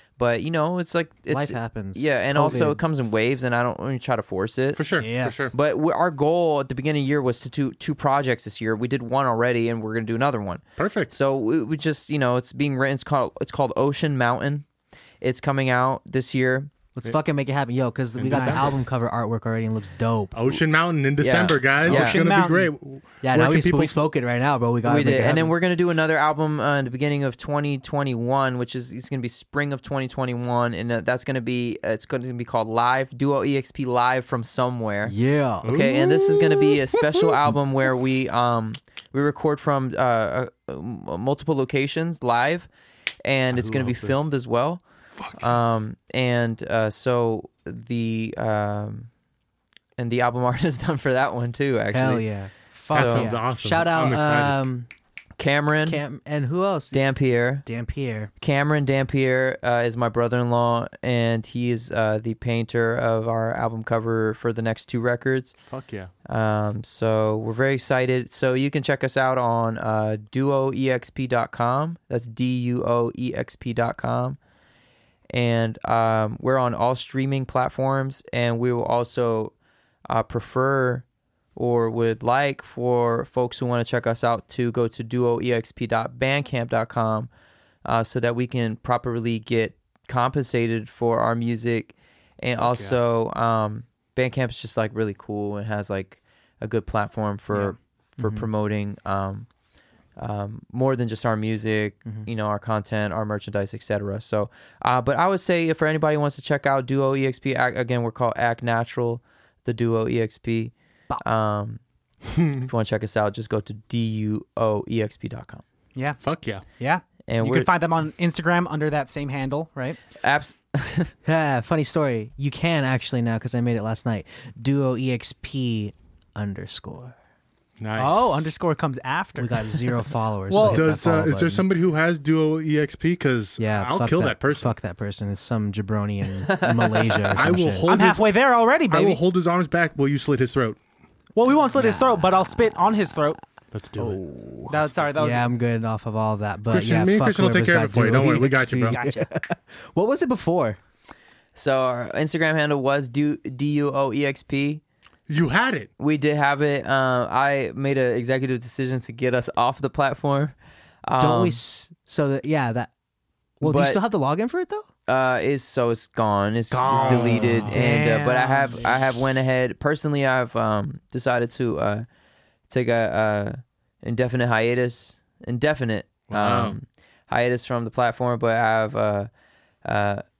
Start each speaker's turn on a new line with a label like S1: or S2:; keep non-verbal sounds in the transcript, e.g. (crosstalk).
S1: But you know, it's like it's,
S2: Life happens.
S1: Yeah, and also
S2: COVID.
S1: it comes in waves, and I don't really try to force it.
S3: for sure.
S4: Yes.
S3: For sure.
S1: But we, our goal at the beginning of the year was to do two projects this year. We did one already, and we're gonna do another one.
S3: Perfect.
S1: So we, we just, you know, it's being written. It's called it's called Ocean Mountain. It's coming out this year.
S2: Let's fucking make it happen, yo! Because we got the album cover artwork already and it looks
S1: (laughs)
S2: dope.
S3: Ocean Mountain in December, guys. it's
S1: Ocean
S3: gonna be
S4: Mountain.
S3: great.
S2: yeah,
S3: Where
S2: now
S3: can
S2: we, sp-
S3: people-
S2: we spoke it right now, bro. We got.
S1: we did, and then we're gonna do another album uh, in the beginning of 2021, which is it's gonna be spring of 2021, and uh, that's gonna be uh, it's gonna be called Live Duo EXP Live from somewhere.
S2: Yeah.
S1: Okay, and this is going to be a
S2: (laughs)
S1: special album where we um we record from uh, uh m- multiple locations live, and it's going to be filmed as well. um and uh, so the um and the album (laughs) art is done for that one too. Actually,
S2: Hell yeah!
S3: that
S1: So
S3: sounds awesome.
S2: Shout out,
S3: I'm excited.
S2: um,
S1: Cameron
S2: Cam, and who else?
S1: Dampierre.
S2: Dampier.
S1: Cameron Dampier uh, is my brother-in-law, and he is uh, the painter of our album cover for the next two records.
S3: Fuck yeah.
S1: Um, so we're very excited. So you can check us out on uh, duoexp.com. That's D U O E X P.com. And um, we're on all streaming platforms. And we will also uh, prefer or would like for folks who want to check us out to go to E duoexp.bandcamp.com uh, so that we can properly get compensated for our music. And also, um, Bandcamp is just like really cool and has like a good platform for for
S4: Mm-hmm.
S1: promoting um, um, more than just our music,
S4: Mm-hmm.
S1: you know, our content, our merchandise, etc. So, uh, but I would say if for anybody who wants to check out Duo E EXP, act, again, we're called Act Natural, the Duo EXP.
S4: (laughs)
S1: Um, if you want to check us out, just go to duoexp.com.
S4: Yeah,
S3: Fuck yeah.
S4: yeah.
S1: and
S4: You
S1: we're
S4: can find them on Instagram under that same handle, right?
S1: abs-
S2: Yeah, funny story. You can actually now because I made it last night. Duo exp underscore.
S3: Nice.
S4: Oh, underscore comes after.
S2: We got zero followers.
S4: Well-
S2: so hit that
S3: Does,
S2: follow
S3: uh, is there
S2: button.
S3: somebody who has E Duo EXP? Because
S2: Yeah,
S3: I'll
S2: fuck
S3: kill that, person.
S2: Fuck that person. It's some jabroni in Malaysia. Or some
S3: I will
S2: shit.
S3: hold.
S4: I'm
S3: his,
S4: halfway there already,
S3: I
S4: baby.
S3: will hold his arms back while you slit his throat.
S4: well, we won't slit his throat, but I'll spit on his throat.
S3: Let's do it.
S4: That, sorry, that was
S2: yeah, I'm good off of all that. But
S3: Christian,
S2: yeah,
S3: me and
S2: fuck
S3: Christian will take
S2: whoever's
S3: care of it
S2: got
S3: for you. Don't
S2: Duo
S3: worry, we got you, bro.
S2: EXP.
S4: gotcha.
S2: (laughs) What was it before?
S1: so our Instagram handle was du- duoexp.
S3: You had it.
S1: E We did have it. Uh, I made an executive decision to get us off the platform. Um,
S2: Don't we? S- so that yeah, that. Well, do you
S1: but-
S2: still have the login for it though?
S1: uh is so it's gone it's, it's deleted and uh, but i have i have went ahead personally i've um decided to uh take a uh indefinite hiatus indefinite
S3: Wow.
S1: um hiatus from the platform but i've uh uh